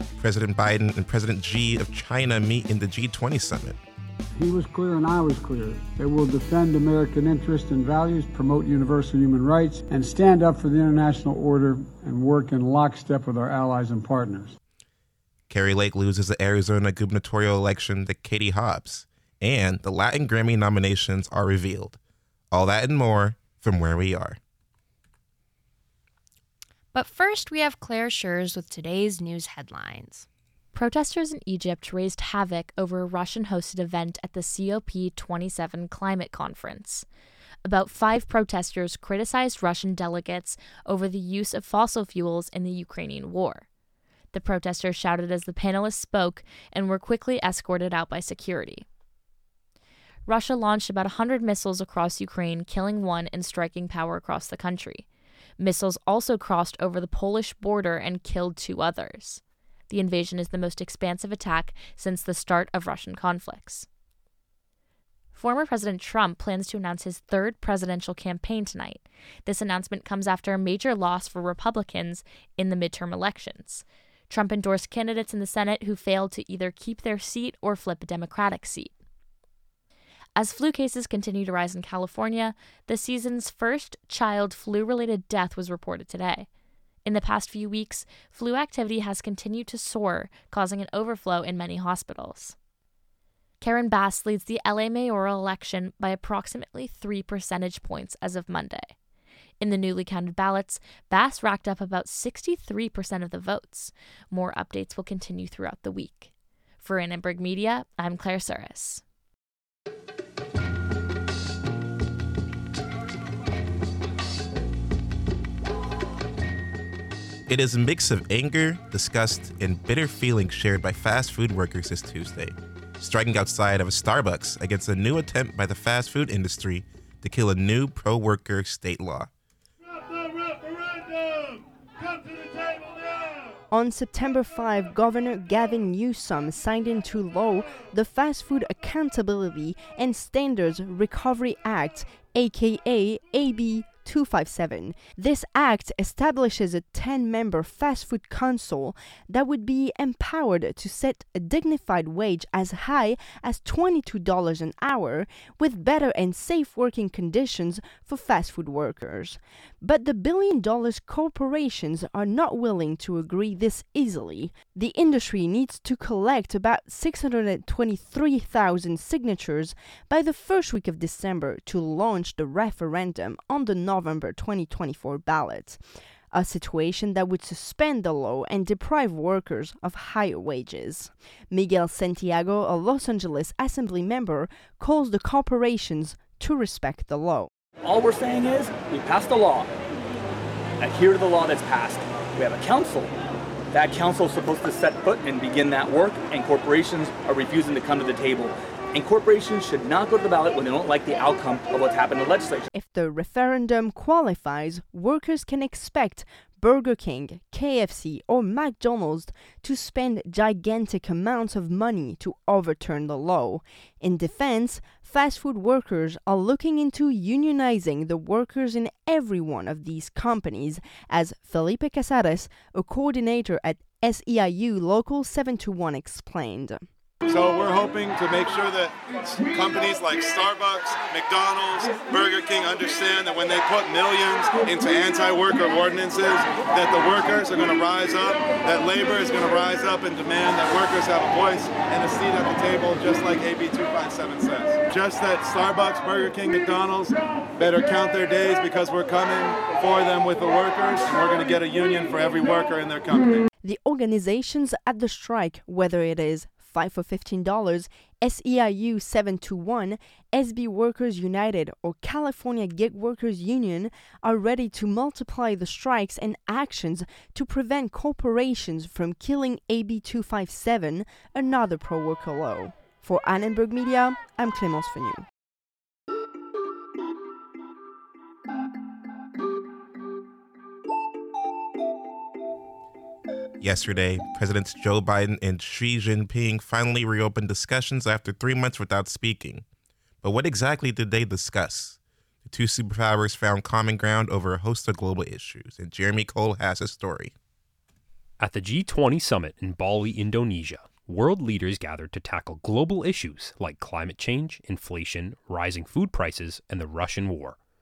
President Biden and President Xi of China meet in the G20 summit. He was clear and I was clear. They will defend American interests and values, promote universal human rights, and stand up for the international order and work in lockstep with our allies and partners. Kari Lake loses the Arizona gubernatorial election to Katie Hobbs, and the Latin Grammy nominations are revealed. All that and more from where we are. But first, we have Claire Schurz with today's news headlines. Protesters in Egypt raised havoc over a Russian hosted event at the COP27 climate conference. About five protesters criticized Russian delegates over the use of fossil fuels in the Ukrainian war. The protesters shouted as the panelists spoke and were quickly escorted out by security. Russia launched about 100 missiles across Ukraine, killing one and striking power across the country. Missiles also crossed over the Polish border and killed two others. The invasion is the most expansive attack since the start of Russian conflicts. Former President Trump plans to announce his third presidential campaign tonight. This announcement comes after a major loss for Republicans in the midterm elections. Trump endorsed candidates in the Senate who failed to either keep their seat or flip a Democratic seat. As flu cases continue to rise in California, the season's first child flu related death was reported today. In the past few weeks, flu activity has continued to soar, causing an overflow in many hospitals. Karen Bass leads the LA mayoral election by approximately 3 percentage points as of Monday. In the newly counted ballots, Bass racked up about 63% of the votes. More updates will continue throughout the week. For Annenberg Media, I'm Claire Suris. It is a mix of anger, disgust, and bitter feelings shared by fast food workers this Tuesday, striking outside of a Starbucks against a new attempt by the fast food industry to kill a new pro worker state law. On September 5, Governor Gavin Newsom signed into law the Fast Food Accountability and Standards Recovery Act, aka AB 257. This act establishes a 10 member fast food council that would be empowered to set a dignified wage as high as $22 an hour with better and safe working conditions for fast food workers. But the billion dollars corporations are not willing to agree this easily. The industry needs to collect about 623,000 signatures by the first week of December to launch the referendum on the November 2024 ballot. A situation that would suspend the law and deprive workers of higher wages. Miguel Santiago, a Los Angeles Assembly member, calls the corporations to respect the law. All we're saying is we passed a law. Adhere to the law that's passed. We have a council. That council is supposed to set foot and begin that work, and corporations are refusing to come to the table. And corporations should not go to the ballot when they don't like the outcome of what's happened in the legislature. If the referendum qualifies, workers can expect Burger King, KFC, or McDonald's to spend gigantic amounts of money to overturn the law. In defense, fast food workers are looking into unionizing the workers in every one of these companies, as Felipe Casares, a coordinator at SEIU Local 721, explained. So we're hoping to make sure that companies like Starbucks, McDonald's, Burger King understand that when they put millions into anti-worker ordinances, that the workers are going to rise up, that labor is going to rise up and demand that workers have a voice and a seat at the table, just like AB 257 says. Just that Starbucks, Burger King, McDonald's better count their days because we're coming for them with the workers, and we're going to get a union for every worker in their company. The organizations at the strike, whether it is Fight for $15, SEIU 721, SB Workers United, or California Gig Workers Union are ready to multiply the strikes and actions to prevent corporations from killing AB 257, another pro worker law. For Annenberg Media, I'm Clémence Fenu. Yesterday, Presidents Joe Biden and Xi Jinping finally reopened discussions after three months without speaking. But what exactly did they discuss? The two superpowers found common ground over a host of global issues, and Jeremy Cole has a story. At the G20 summit in Bali, Indonesia, world leaders gathered to tackle global issues like climate change, inflation, rising food prices, and the Russian war.